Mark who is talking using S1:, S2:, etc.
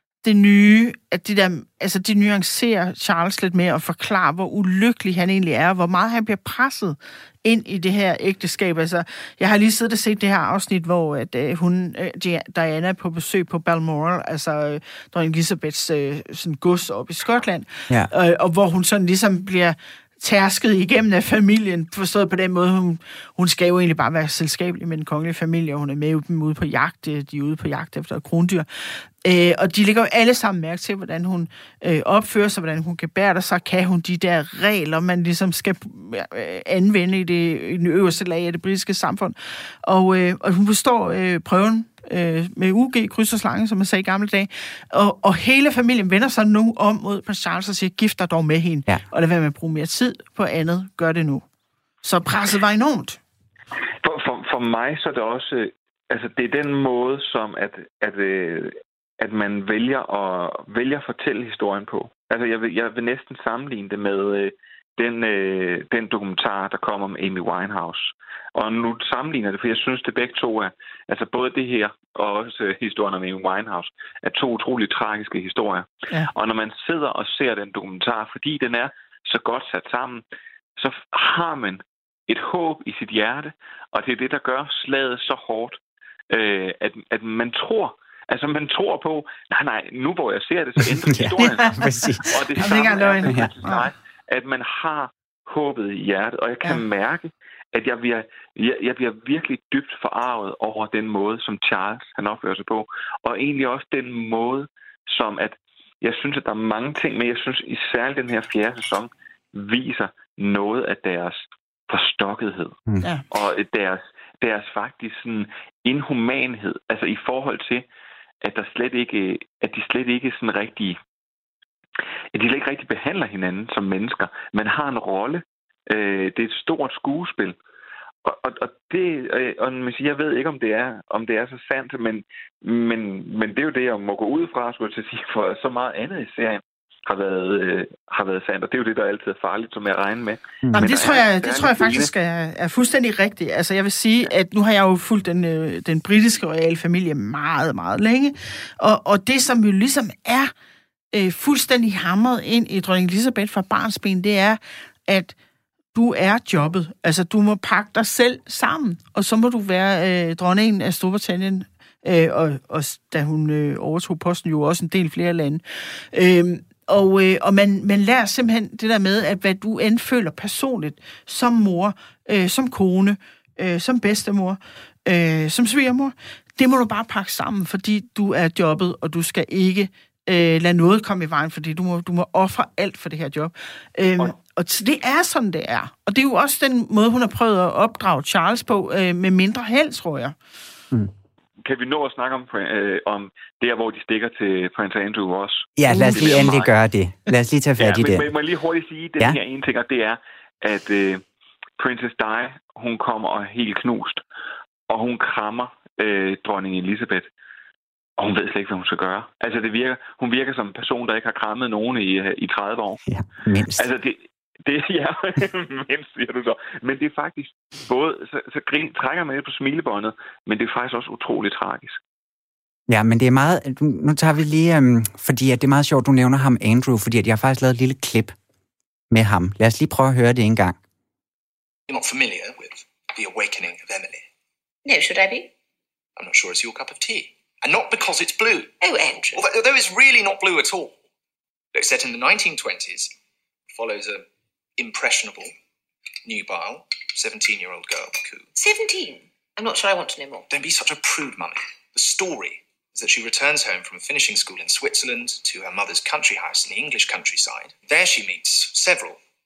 S1: det nye, at de, der, altså de nuancerer Charles lidt mere og forklarer, hvor ulykkelig han egentlig er, hvor meget han bliver presset ind i det her ægteskab. Altså, jeg har lige siddet og set det her afsnit, hvor at, uh, hun, uh, Diana er på besøg på Balmoral, altså uh, dronning Elisabeths uh, sådan gods op i Skotland, ja. uh, og hvor hun sådan ligesom bliver tærsket igennem af familien, forstået på den måde, hun, hun skal jo egentlig bare være selskabelig med den kongelige familie, og hun er med dem ude på jagt, øh, de er ude på jagt efter krondyr. Øh, og de ligger jo alle sammen mærke til, hvordan hun øh, opfører sig, hvordan hun kan bære sig, kan hun de der regler, man ligesom skal øh, anvende i det, i den øverste lag af det britiske samfund. Og, øh, og hun forstår øh, prøven øh, med UG, kryds og slange, som man sagde i gamle dage. Og, og hele familien vender sig nu om mod prins Charles og siger, gift dig dog med hende, ja. og lad være med at bruge mere tid på andet. Gør det nu. Så presset var enormt.
S2: For, for, for mig så er det også, altså det er den måde, som at, at, øh, at man vælger at, vælger at fortælle historien på. Altså jeg vil, jeg vil næsten sammenligne det med øh, den, øh, den dokumentar, der kommer om Amy Winehouse. Og nu sammenligner det, for jeg synes, det begge to er, altså både det her og også historien om Amy Winehouse, er to utroligt tragiske historier. Ja. Og når man sidder og ser den dokumentar, fordi den er så godt sat sammen, så har man et håb i sit hjerte, og det er det, der gør slaget så hårdt, øh, at, at man tror, Altså, man tror på, nej, nej, nu hvor jeg ser det, så ændrer historien. ja, og det samme er, ja. At man har håbet i hjertet, og jeg kan ja. mærke, at jeg bliver, jeg, jeg bliver virkelig dybt forarvet over den måde, som Charles han opfører sig på. Og egentlig også den måde, som at jeg synes, at der er mange ting, men jeg synes især den her fjerde sæson viser noget af deres forstokkethed. Mm. Ja. Og deres, deres faktisk sådan inhumanhed, altså i forhold til, at der slet ikke, at de slet ikke sådan rigtig, at de ikke rigtig behandler hinanden som mennesker. Man har en rolle. Øh, det er et stort skuespil. Og, og, og det, og man siger, jeg ved ikke, om det er, om det er så sandt, men, men, men det er jo det, jeg må gå ud fra, skulle jeg sige, for så meget andet i serien har været, øh, har været sandt, og det er jo det, der altid er farligt, som jeg regner med.
S1: Mm. Men det, tror jeg, det tror jeg faktisk er, er fuldstændig rigtigt. Altså, jeg vil sige, at nu har jeg jo fulgt den, øh, den britiske royale familie meget, meget længe, og, og det, som jo ligesom er øh, Øh, fuldstændig hamret ind i dronning Elisabeth fra barnsben, det er, at du er jobbet. Altså, du må pakke dig selv sammen, og så må du være øh, dronningen af Storbritannien, øh, og, og da hun øh, overtog posten, jo også en del flere lande. Øh, og, øh, og man, man lærer simpelthen det der med, at hvad du end føler personligt, som mor, øh, som kone, øh, som bedstemor, øh, som svigermor, det må du bare pakke sammen, fordi du er jobbet, og du skal ikke øh, lade noget komme i vejen, fordi du må, du må ofre alt for det her job. Øh, og det er sådan, det er. Og det er jo også den måde, hun har prøvet at opdrage Charles på, øh, med mindre held, tror jeg. Mm
S2: kan vi nå at snakke om, øh, om der, hvor de stikker til Prince Andrew også?
S3: Ja, lad os lige endelig gøre det. Lad os lige tage fat ja, i det.
S2: Men må jeg lige hurtigt sige, den ja. her ene ting, og det er, at øh, Princess Di, hun kommer og er helt knust, og hun krammer øh, dronning Elizabeth. Og hun ved slet ikke, hvad hun skal gøre. Altså, det virker, hun virker som en person, der ikke har krammet nogen i, i 30 år.
S3: Ja, mindst.
S2: Altså, det, det, ja, mindst siger du så. Men det er faktisk både, så, så grin, trækker man lidt på smilebåndet, men det er faktisk også utroligt tragisk.
S3: Ja, men det er meget, nu tager vi lige, um, fordi at det er meget sjovt, du nævner ham Andrew, fordi at jeg har faktisk lavet et lille klip med ham. Lad os lige prøve at høre det en gang.
S4: You're not familiar with the awakening of Emily?
S5: No, should I be?
S4: I'm not sure it's your cup of tea. And not because it's blue.
S5: Oh, Andrew.
S4: Although it's really not blue at all. It's set in the 1920s, follows a impressionable, nubile, 17 year old girl, Koo.
S5: 17? I'm not sure I want to know more.
S4: Don't be such a prude, mummy. The story is that she returns home from a finishing school in Switzerland to her mother's country house in the English countryside. There she meets several